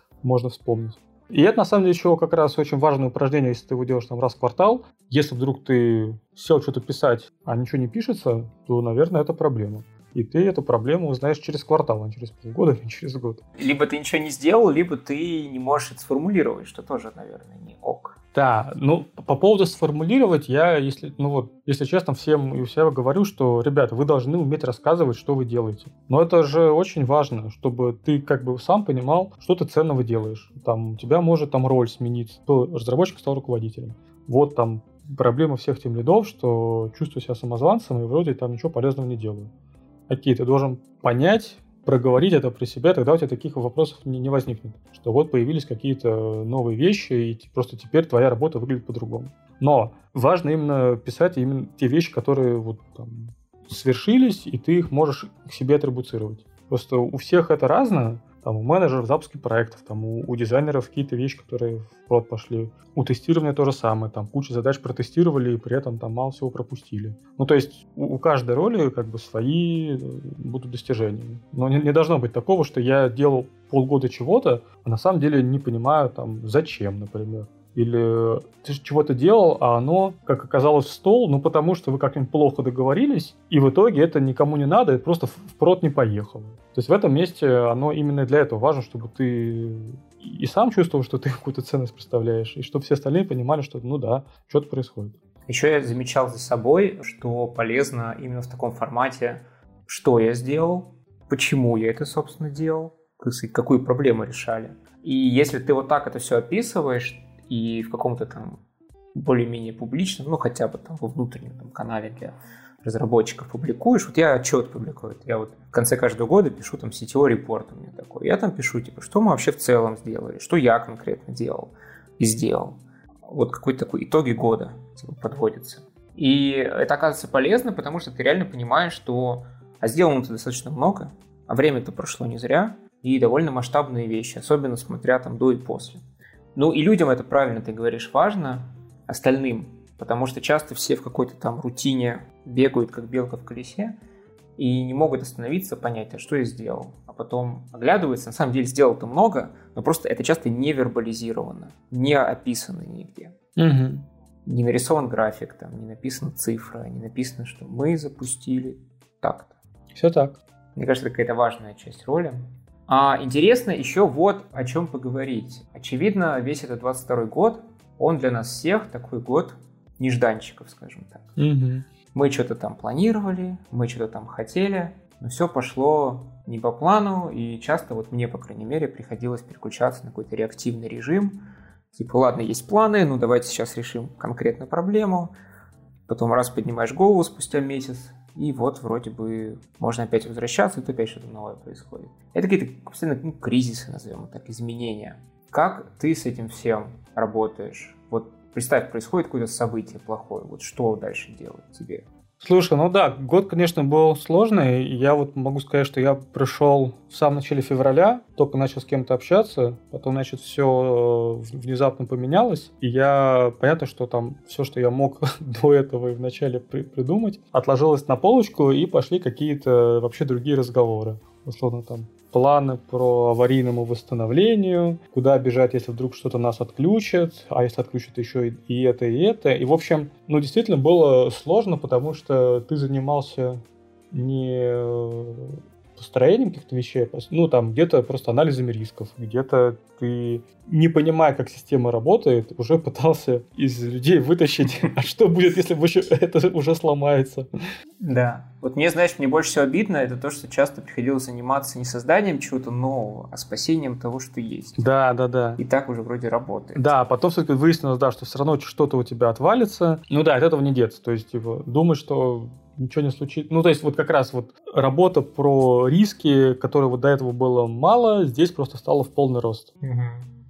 можно вспомнить. И это, на самом деле, еще как раз очень важное упражнение, если ты его делаешь там раз в квартал. Если вдруг ты сел что-то писать, а ничего не пишется, то, наверное, это проблема. И ты эту проблему узнаешь через квартал, а через полгода, не через год. Либо ты ничего не сделал, либо ты не можешь это сформулировать, что тоже, наверное, не ок. Да, ну, по поводу сформулировать, я, если, ну вот, если честно, всем и у себя говорю, что, ребята, вы должны уметь рассказывать, что вы делаете. Но это же очень важно, чтобы ты как бы сам понимал, что ты ценного делаешь. Там, у тебя может там роль смениться. Разработчик стал руководителем. Вот там проблема всех тем лидов, что чувствую себя самозванцем и вроде там ничего полезного не делаю окей, ты должен понять, проговорить это при себе, тогда у тебя таких вопросов не, не возникнет. Что вот появились какие-то новые вещи, и просто теперь твоя работа выглядит по-другому. Но важно именно писать именно те вещи, которые вот там свершились, и ты их можешь к себе атрибуцировать. Просто у всех это разное, там, у менеджеров запуски проектов, там, у, у дизайнеров какие-то вещи, которые в прод пошли. У тестирования то же самое, там, куча задач протестировали и при этом там мало всего пропустили. Ну, то есть у, у каждой роли как бы свои э, будут достижения. Но не, не должно быть такого, что я делал полгода чего-то, а на самом деле не понимаю, там, зачем, например. Или ты чего-то делал, а оно, как оказалось, в стол, ну потому что вы как-нибудь плохо договорились, и в итоге это никому не надо, это просто в не поехало. То есть в этом месте оно именно для этого важно, чтобы ты и сам чувствовал, что ты какую-то ценность представляешь, и чтобы все остальные понимали, что ну да, что-то происходит. Еще я замечал за собой, что полезно именно в таком формате, что я сделал, почему я это, собственно, делал, какую проблему решали. И если ты вот так это все описываешь, и в каком-то там более-менее публичном, ну хотя бы там во внутреннем там, канале для разработчиков публикуешь. Вот я отчет публикую. Я вот в конце каждого года пишу там CTO репорт у меня такой. Я там пишу, типа, что мы вообще в целом сделали, что я конкретно делал и сделал. Вот какой-то такой итоги года типа, подводится. И это оказывается полезно, потому что ты реально понимаешь, что а сделано-то достаточно много, а время-то прошло не зря, и довольно масштабные вещи, особенно смотря там до и после. Ну и людям это правильно ты говоришь важно, остальным, потому что часто все в какой-то там рутине бегают, как белка в колесе, и не могут остановиться, понять, а что я сделал. А потом оглядываются, на самом деле сделал-то много, но просто это часто не вербализировано, не описано нигде. Угу. Не нарисован график, там, не написана цифра, не написано, что мы запустили так-то. Все так. Мне кажется, это какая-то важная часть роли. А интересно еще вот о чем поговорить. Очевидно, весь этот 22 год, он для нас всех такой год нежданчиков, скажем так. Угу. Мы что-то там планировали, мы что-то там хотели, но все пошло не по плану, и часто вот мне, по крайней мере, приходилось переключаться на какой-то реактивный режим. Типа, ладно, есть планы, ну давайте сейчас решим конкретную проблему. Потом раз поднимаешь голову спустя месяц, и вот вроде бы можно опять возвращаться, и тут опять что-то новое происходит. Это какие-то постоянно ну, кризисы, назовем так, изменения. Как ты с этим всем работаешь? Вот представь, происходит какое-то событие плохое, вот что дальше делать тебе? Слушай, ну да, год, конечно, был сложный. Я вот могу сказать, что я пришел в самом начале февраля, только начал с кем-то общаться, потом, значит, все э, внезапно поменялось, и я, понятно, что там все, что я мог до этого и вначале при придумать, отложилось на полочку, и пошли какие-то вообще другие разговоры. Условно там планы по аварийному восстановлению, куда бежать, если вдруг что-то нас отключат, а если отключат еще и это, и это. И, в общем, ну, действительно было сложно, потому что ты занимался не построением каких-то вещей, ну, там, где-то просто анализами рисков, где-то ты, не понимая, как система работает, уже пытался из людей вытащить, а что будет, если это уже сломается. Да. Вот мне, знаешь, мне больше всего обидно, это то, что часто приходилось заниматься не созданием чего-то нового, а спасением того, что есть. Да, да, да. И так уже вроде работает. Да, потом все-таки выяснилось, да, что все равно что-то у тебя отвалится. Ну да, от этого не деться. То есть, типа, думать, что ничего не случится. Ну, то есть, вот как раз вот работа про риски, которые вот до этого было мало, здесь просто стало в полный рост. Угу.